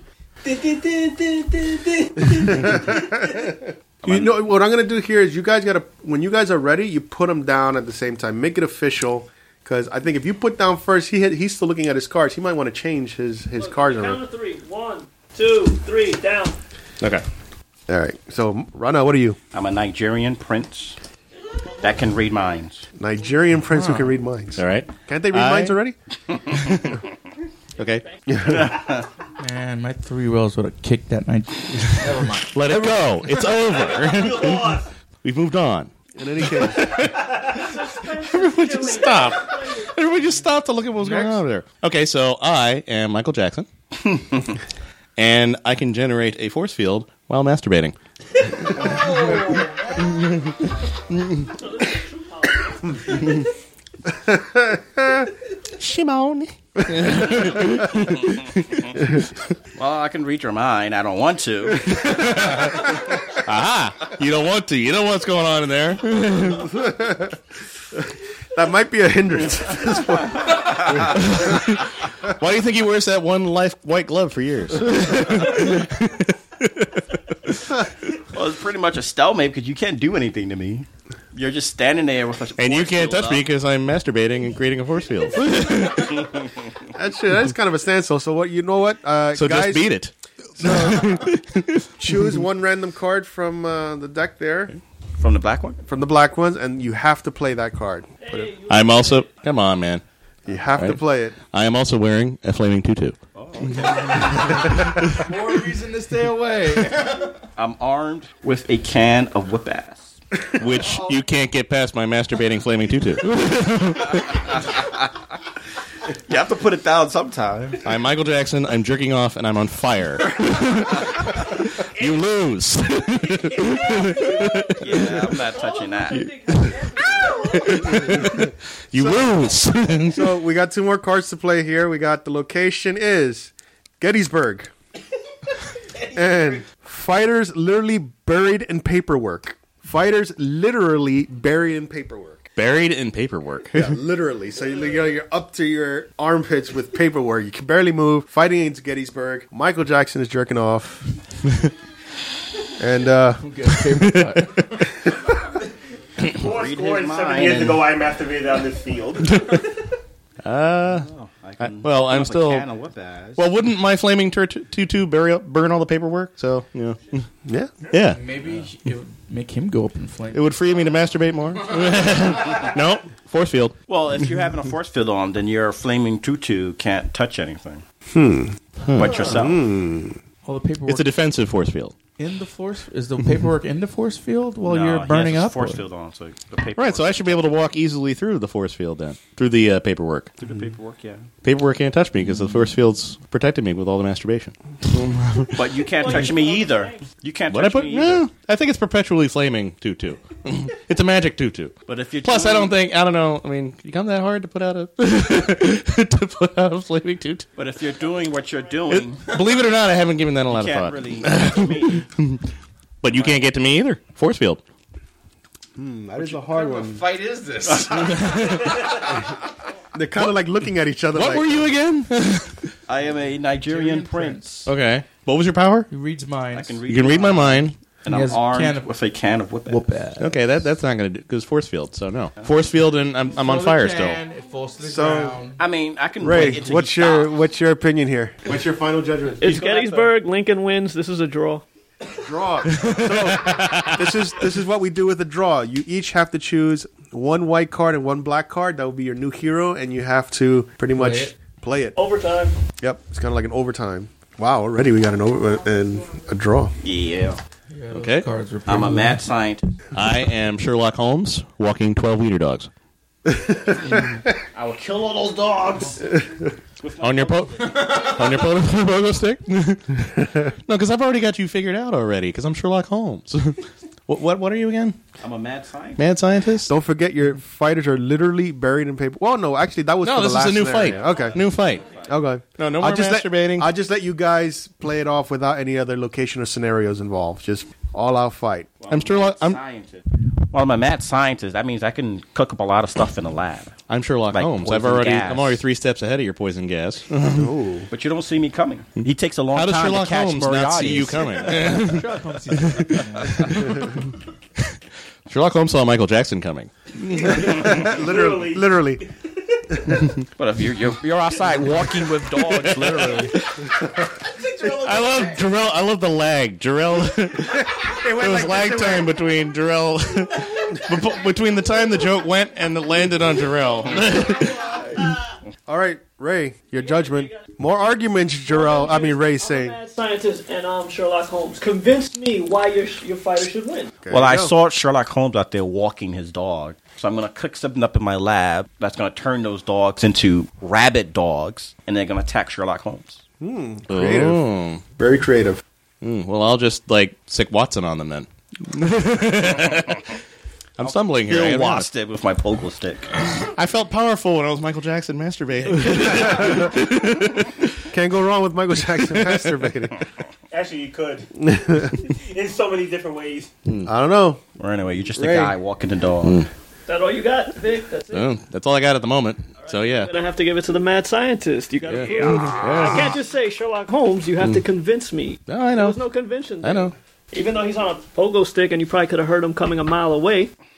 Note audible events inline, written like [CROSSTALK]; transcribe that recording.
You know what I'm gonna do here is you guys gotta when you guys are ready, you put them down at the same time. Make it official, because I think if you put down first, he had, he's still looking at his cards. He might want to change his his cards Count around. of three. One, two, three. Down. Okay. All right. So Rana, what are you? I'm a Nigerian prince. that can read minds. Nigerian friends who can read minds. Ah. All right. Can't they read I- minds already? Okay. Man, my three year olds would have kicked that night. Let it go. It's over. [LAUGHS] We've moved on. In any case, Everyone just stop. Everyone just stop to look at what was going on over there. Okay, so I am [LAUGHS] Michael Jackson, and I can generate a force field while masturbating. Shimon. Well, I can read your mind. I don't want to. Aha! You don't want to. You know what's going on in there. that might be a [LAUGHS] hindrance. Why do you think he wears that one life white glove for years? Well, it's pretty much a stalemate because you can't do anything to me. You're just standing there with a [LAUGHS] And you force can't field touch up. me because I'm masturbating and creating a force field. That's true. That's kind of a standstill. So what? You know what? Uh, So guys, just beat it. [LAUGHS] choose one random card from uh, the deck there, from the black one. from the black ones, and you have to play that card. I'm also. Come on, man. You have to Right. play it. I am also wearing a flaming tutu. More reason to stay away. I'm armed with a can of whip ass. which you can't get past my masturbating flaming tutu. You have to put it down sometime. I'm Michael Jackson. I'm jerking off, and I'm on fire. you lose. Yeah, I'm not touching that. You lose. So Oh, we got two more cards to play here. We got the location is Gettysburg, and fighters literally buried in paperwork. Fighters literally buried in paperwork. [LAUGHS] Buried in paperwork. Yeah, literally. So you know, you're up to your armpits with paperwork. You can barely move. Fighting against Gettysburg. Michael Jackson is jerking off. and uh, Four Read score his and mind seven years and- ago, I masturbated on this field. I I- can well, I'm have mm, a still. can of whip ass. Well, wouldn't my flaming tur- tutu bury, burn all the paperwork? So you know, yeah, yeah, Maybe it would make him go up in flames. it would free me to masturbate [LAUGHS] more. no, force field. Well, if you're having a force field on, then your flaming tutu can't touch anything. Hmm. But yourself. All the paperwork It's a defensive force field. in the force is the paperwork in the force field while No, he you're has burning his up. Force or- field on, so the paperwork. Right, so I should be able to walk easily through the force field then, through the uh, paperwork. do the paperwork, yeah. Paperwork can't touch me because the force field's protecting me with all the masturbation. But you can't touch me either. You can't What I touch put? me either. No, I think it's perpetually flaming tutu. [LAUGHS] it's a magic tutu. But if you Plus, I don't think I don't know. I mean, you come that hard to put out a [LAUGHS] to put out a flaming tutu. But if you're doing what you're doing, Believe it or not, I haven't given that a lot you of thought. can't [LAUGHS] really touch me. But you can't get to me either. Force field. that is a hard one. fight is this? They're kind of like looking at each other. What like, were you again? I am a Nigerian, prince. [LAUGHS] okay. What was your power? He reads minds. I can read, You can read my mind. He and I'm has a armed can of- with a can of whip. Whoop ass. Okay, that that's not gonna do because force field. So no, force field, and I'm I'm on fire still. It falls to the So- ground. I mean, I can Ray, wait until what's he your stops. what's your opinion here? What's your final judgment? It's Gettysburg. Lincoln wins. This is a draw. draw. So, this is this is what we do with a draw. You each have to choose one white card and one black card. That will be your new hero, and you have to pretty much it. play it. Overtime. Yep, it's kind of like an overtime. Wow, already we got an over and a draw. Yeah, Okay. Cards were I'm a pretty- mad scientist. I am Sherlock Holmes walking twelve leader dogs. [LAUGHS] I will kill all those dogs. on your po- on your po- [LAUGHS] pogo stick? no, because I've already got you figured out already. Because I'm Sherlock Holmes. [LAUGHS] what, what what are you again? I'm a mad scientist. Mad scientist? Don't forget your fighters are literally buried in paper. Well, no, actually that was no, for the this is a last new scenario. fight. Okay, new fight. okay. No, no more I'll just masturbating. Let, I just let you guys play it off without any other location or scenarios involved. Just all out fight. I'm Sherlock. I'm scientist. Well, I'm a mad scientist. That means I can cook up a lot of stuff in the lab. I'm Sherlock Like Holmes. I've poison already gas. I'm already three steps ahead of your poison gas. How Ooh. [LAUGHS] But you don't see me coming. He takes a long does time Sherlock to catch Holmes not see Moriarty. you coming? [LAUGHS] [LAUGHS] Sherlock Holmes sees it. Sherlock Holmes saw Michael Jackson coming. literally, literally. [LAUGHS] But if you're, you're, you're outside walking with dogs, literally. I love Jarrell. I love the lag. [LAUGHS] Jarrell. there was lag time between Jarrell, [LAUGHS] befo- between the time the joke went and it landed on [LAUGHS] Jarrell. All right, Ray, your judgment. More arguments, Jarrell. I mean, Ray saying. Mad scientist and um, Sherlock Holmes. Convince me why your your fighter should win. well, you I go. saw Sherlock Holmes out there walking his dog. So I'm going to cook something up in my lab that's going to turn those dogs into rabbit dogs, and they're going to attack Sherlock Holmes. Creative. Oh. Very creative. Mm, well, I'll just like sick Watson on them then. [LAUGHS] I'm stumbling here. I Bill gotta be honest. watched it with my pogo stick. I felt powerful when I was Michael Jackson [LAUGHS] masturbating. Can't go wrong with Michael [LAUGHS] Jackson masturbating. Actually, you could [LAUGHS] in so many different ways. I don't know. or anyway, you're just Ray. Hmm. a guy walking the dog. That all you got, Vic? That's it. Oh, that's all I got at the moment. So yeah. Then I have to give it to the mad scientist. You got to. Mm-hmm. I can't just say Sherlock Holmes. You have to convince me. No, Mm. I There know. was no convention. I know. Even though he's on a pogo stick, and you probably could have heard him coming a mile away.